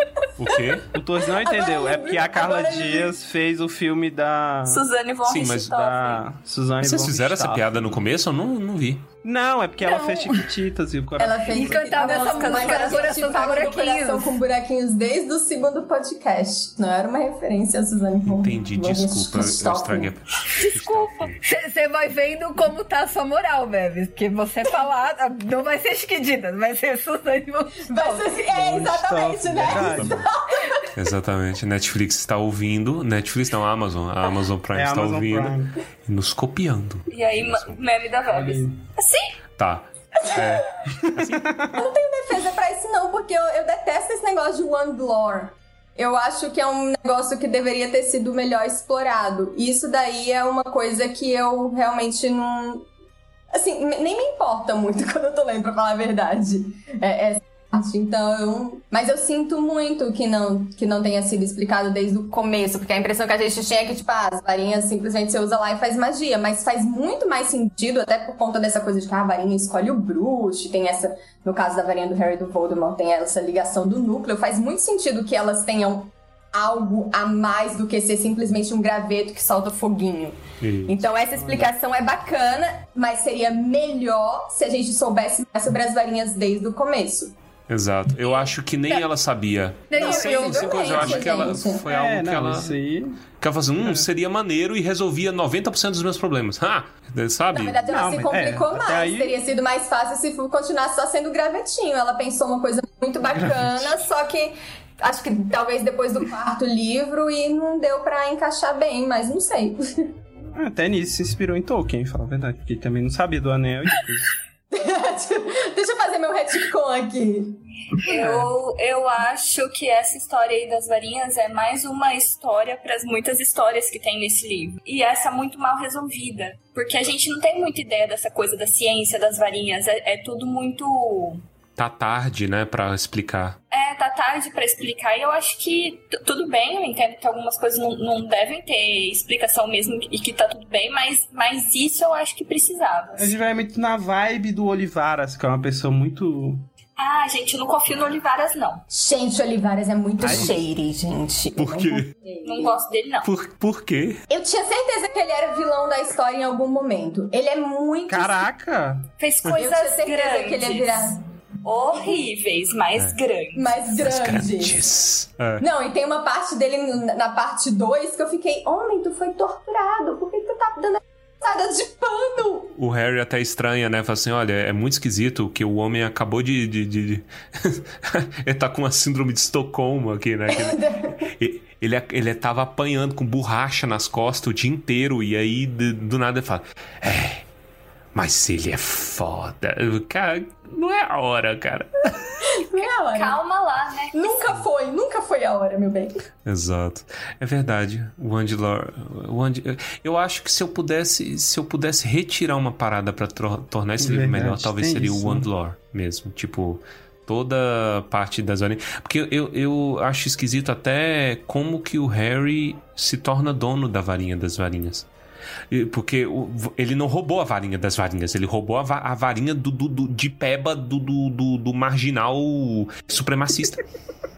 O quê? O Torres não entendeu. É porque a Carla Agora. Dias fez o filme da. Suzane von Sim, mas. Da Suzane Vocês von fizeram essa Richthofen. piada no começo? Eu não, não vi. Não, é porque ela fez Chiquititas e o coração. Ela fez cantava a essa música, mas Coração com Buraquinhos. coração com buraquinhos desde o segundo podcast. Não era uma referência a Suzane von Entendi, von desculpa. Eu estraguei. Desculpa. Você vai vendo como tá a sua moral, Bebes. Porque você falar, não vai ser Chiquititas, vai ser Suzane von Vai ser assim, é, exatamente, né? Exatamente. Netflix está ouvindo. Netflix não, a Amazon. A Amazon Prime É está Amazon ouvindo. Prime. E nos copiando. E aí, meme da. Assim? Tá. É, Eu não tenho defesa pra isso, não, porque eu, eu detesto esse negócio de one lore. Eu acho que é um negócio que deveria ter sido melhor explorado. E isso daí é uma coisa que eu realmente não. Assim, nem me importa muito quando eu tô lendo, pra falar a verdade. É, parte. Então, eu... Mas eu sinto muito que não, que não tenha sido explicado desde o começo, porque a impressão que a gente tinha é que, tipo, ah, as varinhas simplesmente você usa lá e faz magia. Mas faz muito mais sentido, até por conta dessa coisa de que ah, a varinha escolhe o bruxo, tem essa. No caso da varinha do Harry do Voldemort, tem essa ligação do núcleo. Faz muito sentido que elas tenham algo a mais do que ser simplesmente um graveto que solta foguinho. e- Então essa explicação é bacana, mas seria melhor se a gente soubesse mais sobre as varinhas desde o começo. Exato. Eu acho que nem ela sabia. Não, Sim, eu- sim, coisa. Eu acho que ela foi É, algo que não, ela. isso aí. Que ela falou assim, hum, seria maneiro e resolvia 90% dos meus problemas. Ha! Sabe? Na verdade, ela Não, se mas- complicou é, mais. aí- Teria sido mais fácil se continuasse só sendo gravetinho. Ela pensou uma coisa muito bacana, só que acho que talvez depois do quarto livro e não deu pra encaixar bem, mas não sei. Até nisso se inspirou em Tolkien, fala a verdade. Porque também não sabia do anel e depois. Deixa eu fazer meu retcon aqui. Eu, eu acho que essa história aí das varinhas é mais uma história para as muitas histórias que tem nesse livro. E essa muito mal resolvida. Porque a gente não tem muita ideia dessa coisa da ciência das varinhas. É, é tudo muito. Tá tarde, né, pra explicar. É, tá tarde pra explicar. E eu acho que tudo bem, eu entendo que algumas coisas não, não devem ter explicação mesmo e que tá tudo bem, mas, mas isso eu acho que precisava. A gente vai muito na vibe do Olivaras, que é uma pessoa muito. Ah, gente, eu não confio no Olivaras, não. Gente, Olivares é muito shady, gente. Por quê? Não gosto dele, não. Por, por quê? Eu tinha certeza que ele era vilão da história em algum momento. Ele é muito. Caraca! Fez eu coisas tinha certeza grandes. que ele ia virar horríveis, mas grandes. mais grande. Grandes. É. Não, e tem uma parte dele na parte 2 que eu fiquei, homem, tu foi torturado, por que tu tá dando passada de pano? O Harry até estranha, né? Fala assim: olha, é muito esquisito que o homem acabou de. de, de- de- ele tá com uma síndrome de Estocolmo aqui, né? Que Ele, ele, ele tava apanhando com borracha nas costas o dia inteiro, e aí do, do nada ele fala: É, mas ele é foda. Cara, não é a hora, cara. Não é a hora. Calma lá, né? Nunca foi, nunca foi a hora, meu bem. Exato. É verdade. O Angelor. O Ange- Eu acho que se eu pudesse, se eu pudesse retirar uma parada pra tro- tornar esse livro Verdade, melhor, talvez seria isso, o né? Wandlore mesmo. Tipo, toda a parte das varinhas. Porque eu, eu acho esquisito até como que o Harry se torna dono da varinha das varinhas. Porque ele não roubou a varinha das varinhas, ele roubou a, va- a varinha do, do- do- de peba do, do, do- do marginal supremacista.